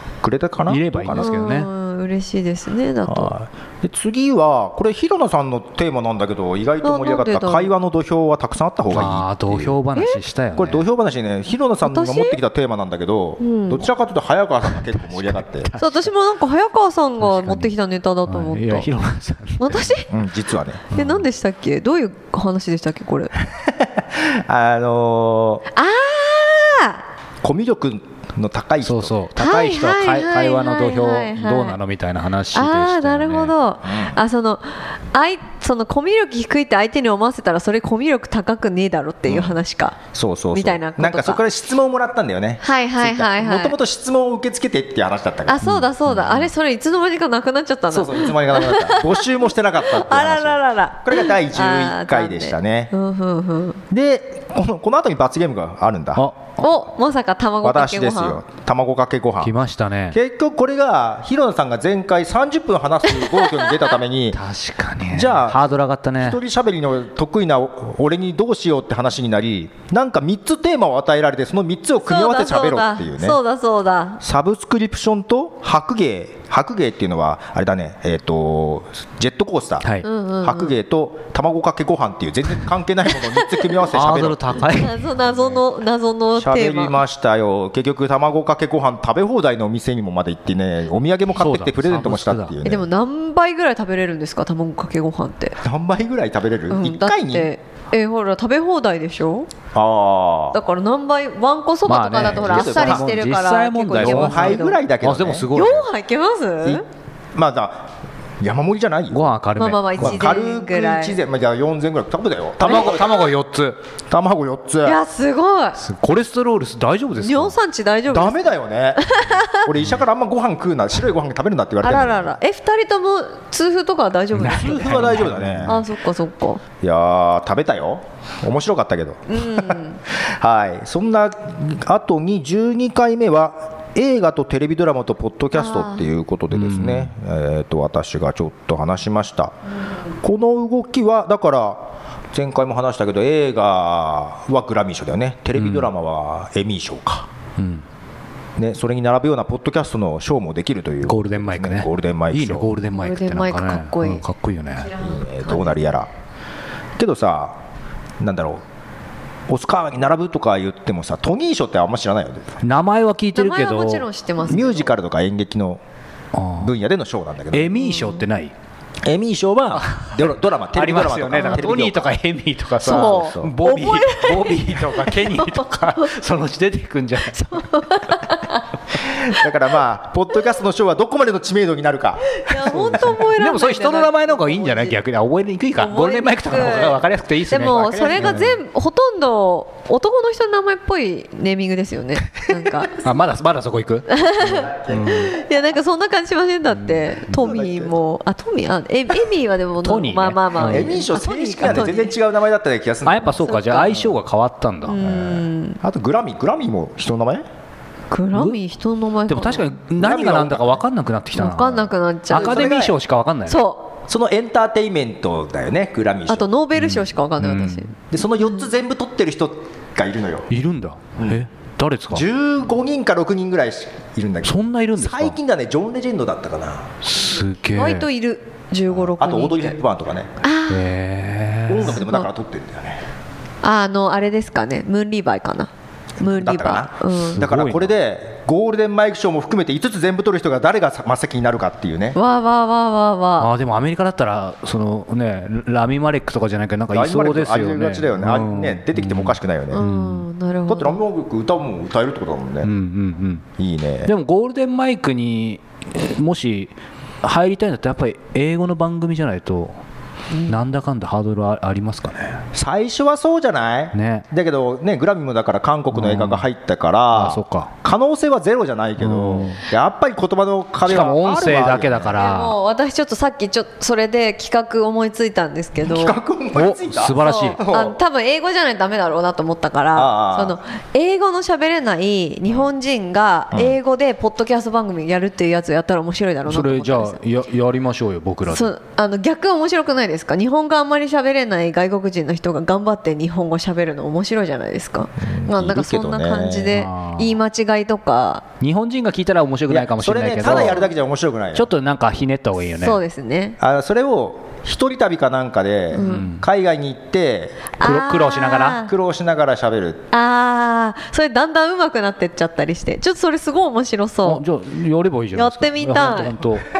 くれたかないればいいんですけどねうん嬉しいですねだとはい、で次は、これ、広野さんのテーマなんだけど、意外と盛り上がっあなんでただ会話の土俵はたくさんあった方がいいああっていう土俵話したよねこれ、土俵話ね、広野さんが持私ってきたテーマなんだけど、んどちらかというと早川さんが結構盛り上がって、そう私もなんか早川さんが持ってきたネタだと思はっいいやた広野さん私うん、実 はね、え何でしたっけどういう話でしたっけこれあのーあコミュ力の高い人そうそう高い人ははい会はい会話の土俵どうはいはいはいなのみたいな話でしたよねああなるほど、あそのあいそのコミュ力低いって相手に思わせたらそれコミュ力高くねえだろっていう話か、そうそうそうみたいなことかんかそこから質問をもらったんだよね、はいはいはいはいもともと質問を受け付けてっていう話だったからあ、そうだそうだ、あれそれいつの間にかなくなっちゃったんだそうそう、いつまにかなく なった、募集もしてなかったっていう話あららららこれが第11回でしたねあ。ー残念うんうんうんでこのこの後に罰ゲームがあるんだあおまさか卵かけ私ごです飯よ卵かけご飯来ましたね結局これが広野さんが前回30分話す暴挙に出たために確かにじゃあハードル上がったね一人喋りの得意な俺にどうしようって話になりなんか3つテーマを与えられてその3つを組み合わせて喋ろうっていうねそうだそうだサブスクリプションと白芸白芸っていうのはあれだねえっ、とジェットコースター、はい白芸と卵かけご飯っていう全然関係ないものを3つ組み合わせて ハー喋ドろうっルていう高い謎謎の謎のテ喋ーりマましたよ結局卵かけご飯食べ放題のお店にもまで行ってねお土産も買ってきてプレゼントもしたっていうえねでも何倍ぐらい食べれるんですか卵かけご飯って、何倍ぐらい食べれる、うん、 1回にだってえほら食べ放題でしょあだから何倍わんこそばとかだとほらあまっあねさりしてるから実際問題結構いけあは4ます杯けどぐらいだけど、ね、あでもすごい4杯いけますいまあだ山盛りじゃないよご飯明るめまあまあまあまあ1軽膳くぐらい1い膳、まあ、じゃあ4膳ぐらい食べたよ卵卵4つ卵4つやすごいコレステロールす大丈夫です尿か酸値大丈夫ですかダメだよね俺医者からあんまご飯食うな白いご飯食べるなって言わあれてらるらら、え、二人とも痛風とかは大丈夫です痛風は大丈夫だねあ、そっかそっか。いやー食べたよ面白かったけど、 はいそんな後に12回目は映画とテレビドラマとポッドキャストっていうことでですね、えー、と私がちょっと話しました、この動きはだから前回も話したけど映画はグラミー賞だよねテレビドラマはエミー賞か、うんね、それに並ぶようなポッドキャストの賞もできるというゴールデンマイクねゴールデンマイク賞いいねゴールデンマイクってなんゴールデンマイクかっかこいねいうんかっこいいよねえーどうなるやらけどさなんだろうオスカーに並ぶとか言ってもさトニー賞ってあんま知らないよね名前は聞いて名る前けはどもちろん知ってます。ミュージカルとか演劇のあー分野での賞なんだけどエミー賞ってないエミー賞 はドラドラマテあレりビドまラマとすよか,、ねだからテトレビニー業と界かエミーとかさそうそうボビーボビーとかケニーとかそのうち出てくんじゃないですかだからまあポッドキャストの賞はどこまでの知名度になるかいや、本当覚えられない。でもそれ人の名前の方がいいんじゃない逆に覚えにくいかゴールデンマイクとかの方が分かりやすくていいですでねも、それが全部、ほとんど男の人の名前っぽいネーミングですよね。なんか。あまだまだそこ行くいや、なんかそんな感じしませんだって。トミーも、あ、トミー、あ、エエミーはでも、トニーねまあまあまあ。エミー賞あトニー正式かなんでトニー全然違う名前だったような気がするんあだやっぱそうかじゃあ相性が変わったんだあとグラミーグラミーも人の名前グラミー人の名前なでも確かに何が何だか分かんなくなってきたなわかんなくなっちゃアカう。デミー賞しか分かんないそそのエンターテインメントだよねグラミーう。賞あと、ノーベル賞しかわかんない、私。でその4つ全部取ってる人がいるのよいるんだえ誰ですか15人か6人ぐらいいるんだけどそんないるんですか最近だねジョン・レジェンドだったかなすげえ割といる。15、6人。あとオードリー・ヘップバーンとかねへ音え楽でもだから撮ってるんだよねああのあれですかねムーンリーバイかなムーンリだーったかバな、イ、うん、だからこれでゴールデンマイク賞も含めて5つ全部取る人が誰が真っ先になるかっていうねわあわあわあわあわああーでもアメリカだったらそのねラミマレックとかじゃないけどなんかいそうですありよがねちだよね,、あうんね出てきてもおかしくないよね、うんなるだほってラどミマグ歌も歌えるってことだもんね、うんうんいいうんねでもゴールデンマイクにもし入りたいんだったらやっぱり英語の番組じゃないとなんだかんだハードルはありますかね。最初はそうじゃない、ねだけど、ね、グラミーもだから韓国の映画が入ったから、うんあそうか可能性はゼロじゃないけど、うんやっぱり言葉のし壁はかも音声だけだらから。もう私ちょっとさっきちょっとそれで企画思いついたんですけど企画思いおつ素いた晴らしい。そうあの多分英語じゃないとダメだろうなと思ったかあらあその英語の喋れない日本人が英語でポッドキャスト番組やるっていうやつをやったら面白いだろうなそと思れっじたんゃですあややりましょうよ僕らで。そうあの逆面白くないですか日本があんまり喋れない外国人の人が頑張って日本語喋るの面白いじゃないですか、まあ、なんかそんないるけどね感じであー言い間違いとか日本人が聞いたら面白くないかもしれないけど。それねただやるだけじゃ面白くないよちょっとなんかひねった方がいいよね。そうですねあそれを一人旅かなんかで海外に行って苦労あー苦労しながら苦労しながら喋るああそれだんだん上手くなってっちゃったりしてちょっとそれすごい面白あそじゃあやればいいじゃないですか。やってみたい本当。